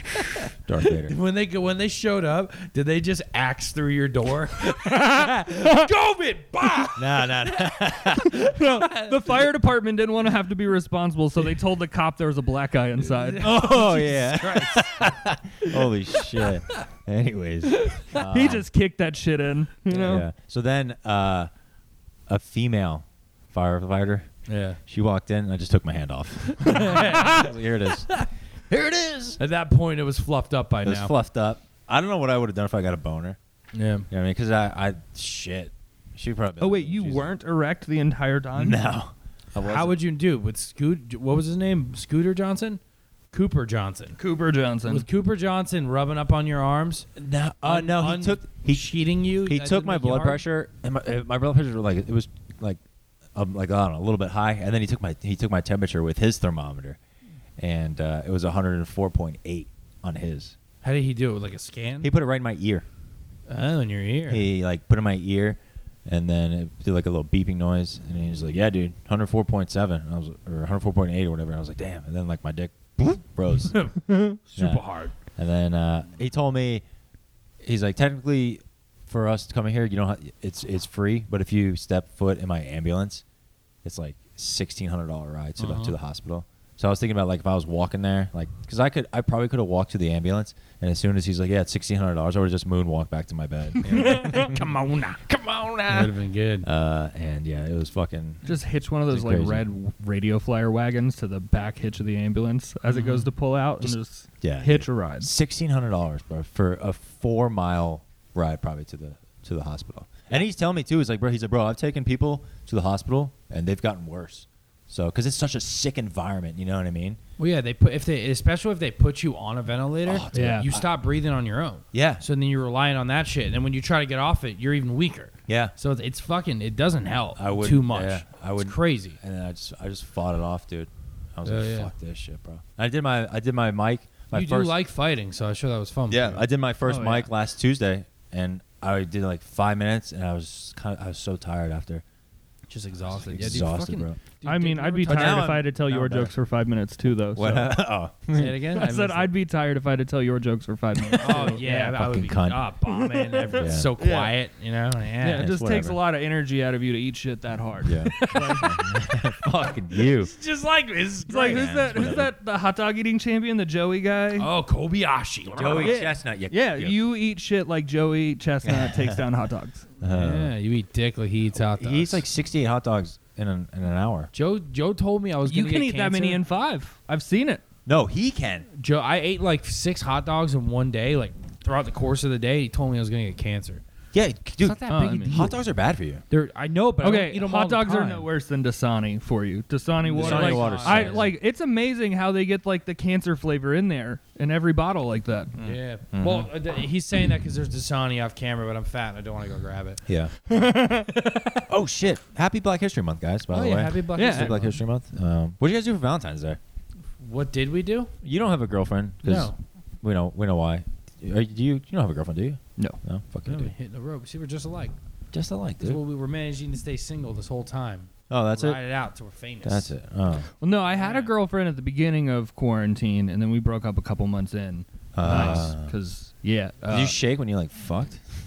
Darth Vader. When they go, when they showed up, did they just axe through your door? COVID, bah! No, no, no. No, the fire department didn't want to have to be responsible, so they told the cop there was a black guy inside. Oh yeah. Holy shit. Anyways. he just kicked that shit in, you know. Yeah. So then uh, a female firefighter, Yeah. she walked in and I just took my hand off. I was like, Here it is. Here it is. At that point, it was fluffed up by It was now. fluffed up. I don't know what I would have done if I got a boner. yeah. You know what I mean? Because I, I, shit. She probably. Oh wait, you she's- weren't erect the entire time? No. I wasn't. How would you do with Scoot? What was his name? Scooter Johnson, Cooper Johnson. Cooper Johnson. With Cooper Johnson rubbing up on your arms, No, uh, Un- no. He un- took he cheating you. He That took didn't my make you blood hard? pressure, and my, uh, my blood pressure was like it was like, um, like I don't know, a little bit high. And then he took my he took my temperature with his thermometer, and uh, it was 104.8 on his. How did he do it? With like a scan? He put it right in my ear. oh, in your ear. He like put it in my ear, and then it did like a little beeping noise, and he was like, "Yeah, dude, 104.7." And I was or 104.8 or whatever. And I was like, "Damn!" And then like my dick rose. Super Yeah. hard. And then uh, he told me, he's like, technically, for us to come in here, you don't. Have, it's it's free, but if you step foot in my ambulance, it's like sixteen hundred dollar ride to the Uh-huh. to the hospital. So I was thinking about like if I was walking there, like because I could, I probably could have walked to the ambulance, and as soon as he's like, "Yeah, it's sixteen hundred dollars," I would have just moonwalked back to my bed. you know? Come on now. Come on That would now. have been good. uh, and yeah, it was fucking. Just hitch one of those It's like crazy. red w- radio flyer wagons to the back hitch of the ambulance as it goes to pull out and just Mm-hmm. yeah, hitch dude. a ride. Sixteen hundred dollars, bro, for a four mile ride probably to the to the hospital. And he's telling me too, he's like, bro, he's like, bro, I've taken people to the hospital and they've gotten worse. So, because it's such a sick environment, you know what I mean? Well, yeah, they put if they especially if they put you on a ventilator, Oh, dude. Yeah. you stop breathing on your own. Yeah. So then you're relying on that shit, and then when you try to get off it, you're even weaker. Yeah. So it's, it's fucking. It doesn't help. I would too much. yeah, I would It's crazy. And then I just I just fought it off, dude. I was Oh, like, yeah. fuck this shit, bro. I did my I did my mic. My you first, do like fighting, so I'm sure that was fun. Yeah, I did my first Oh, mic yeah. last Tuesday, and I did like five minutes, and I was kind of, I was so tired after. Just exhausted. Just yeah, dude, exhausted, fucking- bro. dude, I did mean, you I'd ever be touch- Now tired if I'm- I had to tell now your I'm better. jokes for five minutes too, though. so- What? oh, Say it again. I said missed I'd it. be tired if I had to tell your jokes for five minutes. Oh too. yeah, I would Fucking be. cunt. Ah, oh, man, everyone's Yeah. so quiet. You know. Yeah, Yeah. it it's just takes whatever. a lot of energy out of you to eat shit that hard. yeah. Fucking you. Just like this. It's like who's man, that? Who's whatever. that? The hot dog eating champion, the Joey guy. Oh, Kobayashi. Yeah. Chestnut. yeah, you eat shit like Joey Chestnut takes down hot dogs. yeah, you eat dick like he eats hot dogs. He eats Uh-huh. like 68 hot dogs in an, in an hour. Joe. Joe told me I was. You gonna can get eat that many cancer. in five. I've seen it. No, he can. Joe, I ate like six hot dogs in one day, like throughout the course of the day. He told me I was going to get cancer. Yeah, dude. not that Oh, big a I mean- deal. Hot dogs are bad for you. They're, I know, but I okay, don't eat them all hot the dogs are time. no worse than Dasani for you. Dasani water. Dasani like, water I sucks. like. It's amazing how they get like the cancer flavor in there in every bottle like that. Mm-hmm. Yeah. Well, uh, th- he's saying that because there's Dasani off camera, but I'm fat and I don't want to go grab it. Yeah. oh shit! Happy Black History Month, guys. By oh, the yeah. way, Happy Black Yeah. History Happy Black Month. History Month. Um, what do you guys do for Valentine's Day? What did we do? You don't have a girlfriend. 'cause No. We know. We know why. Are you, do you? You don't have a girlfriend, do you? No. No. Fucking No, we do. hit the rope. See, we're just alike. Just alike, Because well, dude. we were managing to stay single this whole time. Oh, that's Ride it. it out till we're famous. That's it. Oh. Well, no, I had a girlfriend at the beginning of quarantine, and then we broke up a couple months in. Nice, Uh. because yeah, uh, Did you shake when you like fucked?